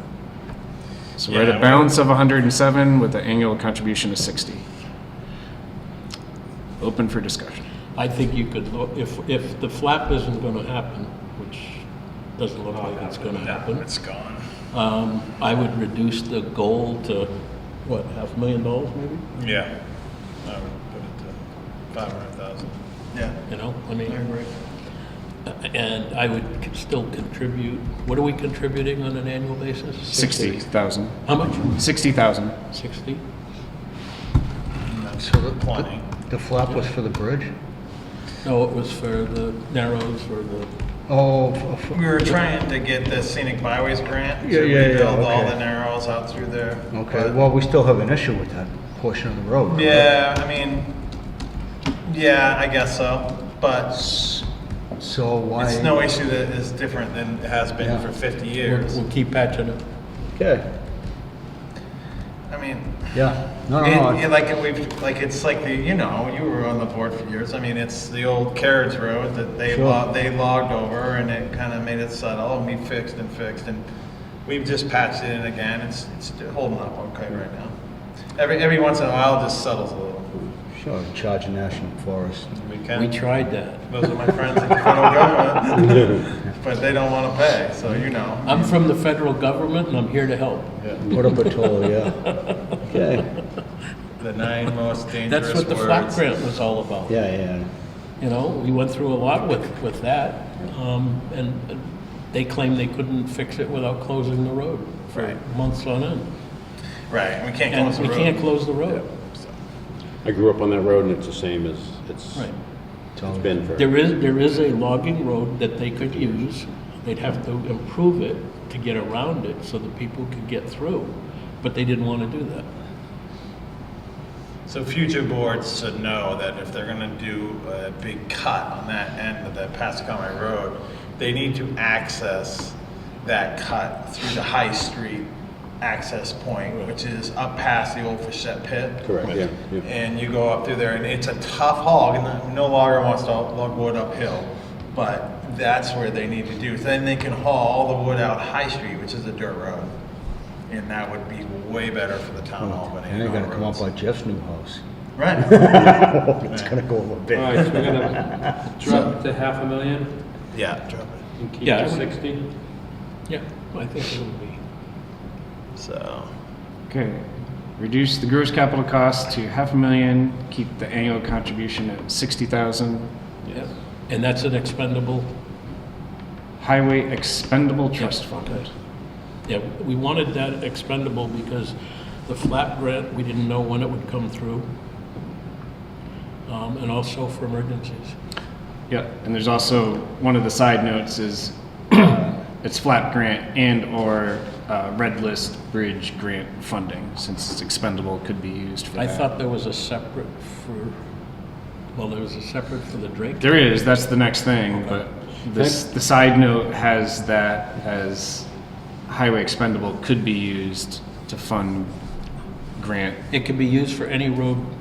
So we're at Yeah, a we- balance of hundred and seven with an annual contribution of sixty. Open for discussion. I think you could, lo- if, if the flap isn't gonna happen, which doesn't look like it's gonna happen, It's gone. um, I would reduce the goal to, what, half a million dollars maybe? Yeah. I would put it to five hundred thousand. Yeah. You know, I I mean, agree. and I would c- still contribute, what are we contributing on an annual basis? Sixty thousand. How much? Sixty thousand. Sixty? And that's So the- plenty. The flop was for the bridge? No, it was for the narrows or the, Oh, f- We f- were trying to get the scenic byways grant to Yeah, yeah, yeah, rebuild all okay. the narrows out through there. okay, but- well, we still have an issue with that portion of the road. Yeah, I mean, yeah, I guess so, but So why? it's no issue that is different than it has been Yeah. for fifty we'll years. we'll keep patching it. Okay, I mean, yeah, no, It- no, it- no, like we've, like it's like the, you know, you were on the board for years. I mean, it's the old carriage road that they Sure. lo- they logged over, and it kind of made it subtle, and we fixed and fixed, and we've just patched it in again. It's it's holding up okay right now. Every every once in a while, it just settles a little. sure, in charge of National Forest. We We can. tried that. Those are my friends in the federal government, but they don't want to pay, so you know. I'm from the federal government and I'm here to help. Put up a toll, yeah. Okay, The nine most dangerous That's what the flap grant was all about. yeah, yeah, You know, we went through a lot with, with that, um, and and they claimed they couldn't fix it without closing the road for Right. months on end. Right, we can't And close we the road. can't close the road. I grew up on that road and it's the same as it's Right. Tell been for. There is, there is a logging road that they could use. They'd have to improve it to get around it so that people could get through, but they didn't want to do that. So future boards should know that if they're gonna do a big cut on that end of the Pascomie Road, they need to access that cut through the High Street access point, which is up past the old Fichette pit. Correct, yeah, yeah. And you go up through there, and it's a tough hog, and no logger wants to lug wood uphill, but that's where they need to do. Then they can haul all the wood out High Street, which is a dirt road, and that would be way better for the town of Albany. And they're and gonna our come up roads. like Jeff's new house. Right. It's gonna go over All big. right, so we're gonna drop to half a million Yeah, drop it. and keep Yeah, I to would- sixty? Yeah, I think it would be. So, Okay. Reduce the gross capital cost to half a million, keep the annual contribution at sixty thousand. Yeah, and that's an expendable. Highway expendable trust fund. Yeah, we wanted that expendable because the flap grant, we didn't know when it would come through. Um, and also for emergencies. Yep, and there's also, one of the side notes is, it's flap grant and/or uh, red list bridge grant funding, since it's expendable, could be used for I that. thought there was a separate for, well, there was a separate for the Drake. There is, that's the next thing, but this, the side note has that as highway expendable could be used to fund grant. It can be used for any road.